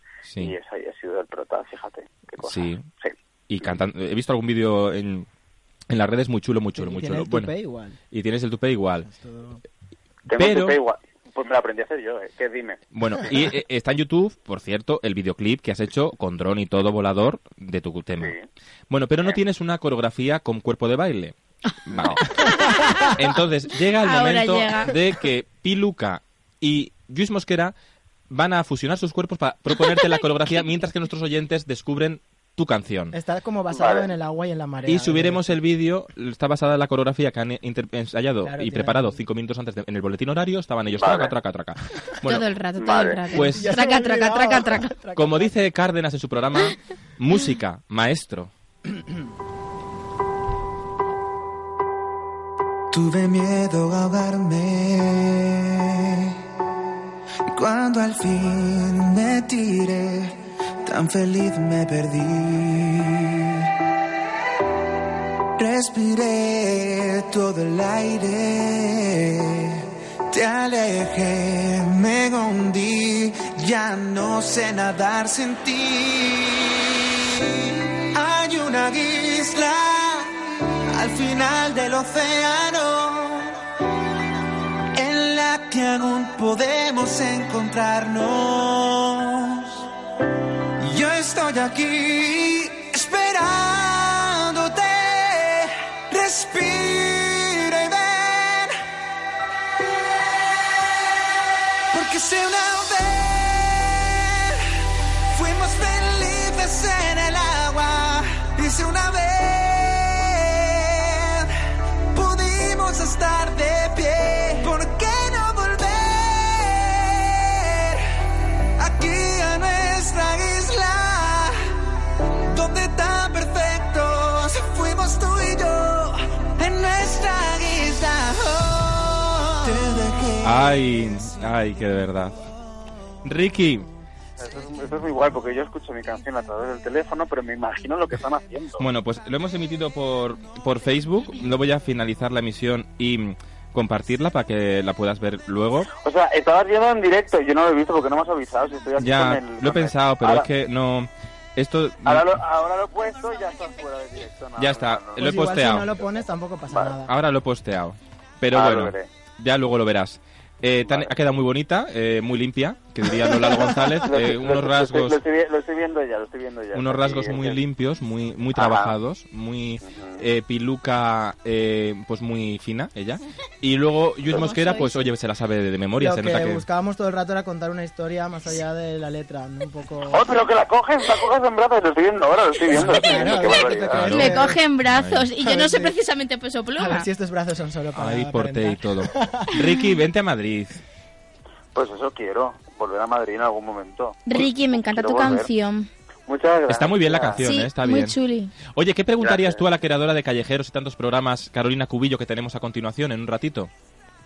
Sí. y esa ya ha sido el prota, fíjate, qué cosa. Sí. sí. Y cantando... He visto algún vídeo en, en las redes muy chulo, muy chulo, Y muy tiene chulo. el Bueno, tupé igual. y tienes el tupé igual. Es todo- Tengo un Pero- tupé igual. Pues me la aprendí a hacer yo, ¿eh? ¿Qué dime? Bueno, y eh, está en YouTube, por cierto, el videoclip que has hecho con dron y todo volador de tu tema. Sí. Bueno, pero no tienes una coreografía con cuerpo de baile. Vale. Entonces, llega el Ahora momento llega. de que Piluca y Luis Mosquera van a fusionar sus cuerpos para proponerte la coreografía mientras que nuestros oyentes descubren tu canción. Está como basado Vale. en el agua y en la marea. Eh, Y subiremos el vídeo, está basada en la coreografía que han inter- ensayado Claro, y tiene- preparado cinco minutos antes de- en el boletín horario, estaban ellos Vale. traca, traca, traca. Bueno, todo el rato, todo vale, el rato. pues- Ya se traca, me traca, olvidaba. traca, traca. como dice Cárdenas en su programa, música, maestro. Tuve miedo a ahogarme. Y cuando al fin me tiré, tan feliz me perdí. Respiré todo el aire. Te alejé, me hundí. Ya no sé nadar sin ti. Hay una isla al final del océano, en la que aún podemos encontrarnos. Yo estoy aquí esperándote, respira y ven, porque si una vez Fuimos felices en el agua. Y si una vez pudimos estar de pie, ¿por qué no volver aquí a nuestra isla? Donde tan perfectos fuimos tú y yo en nuestra isla. Oh, te dejé. Ay, ay, que de verdad. Ricky, Eso es, eso es muy guay, porque yo escucho mi canción a través del teléfono, pero me imagino lo que están haciendo. bueno, pues lo hemos emitido por, por Facebook. No voy a finalizar la emisión y mm, compartirla para que la puedas ver luego. O sea, estabas viendo en directo, yo no lo he visto porque no me has avisado. Si estoy aquí con Ya, el- con lo he el- pensado, pero ahora, es que no. Esto. Ahora lo, ahora lo he puesto y ya está fuera de directo. no, Ya está. no, no, Pues Lo he igual posteado. Ah, Si no lo pones, tampoco pasa Vale. nada. Ahora lo he posteado. Pero Ahora bueno, Ah, eh, lo veré. ya luego lo verás. Eh, te han- Vale. Ha quedado muy bonita, eh, muy limpia, que diría Lola González. Lo- eh, lo- unos lo- rasgos, Lo estoy, vi- lo estoy viendo ya, lo estoy viendo ya. unos Sí, rasgos es muy que- limpios, muy, muy Ajá. trabajados, muy Ujú. eh, piluca, eh, pues muy fina ella. Y luego Luis ¿Cómo Mosquera, sois? pues oye, se la sabe de, de memoria, Lo se que, nota que. buscábamos todo el rato era contar una historia más allá de la letra, ¿no? un poco... ¡Oh, pero que la coges! ¡La coges en brazos! Lo estoy viendo ahora, lo estoy viendo. Lo estoy viendo, qué Claro, barbaridad. claro. Me coge en brazos y A yo no ver sé si- precisamente pues, peso A ver pluma. si estos brazos son solo para Ay, porte y aparentar. todo. Ricky, vente a Madrid. Pues eso quiero, volver a Madrid en algún momento. Ricky, me encanta Quiero tu volver. canción. Muchas gracias. Está muy bien la canción, Sí, ¿eh? está muy bien. chuli. Oye, ¿qué preguntarías Gracias. tú a la creadora de Callejeros y tantos programas, Carolina Cubillo, que tenemos a continuación en un ratito?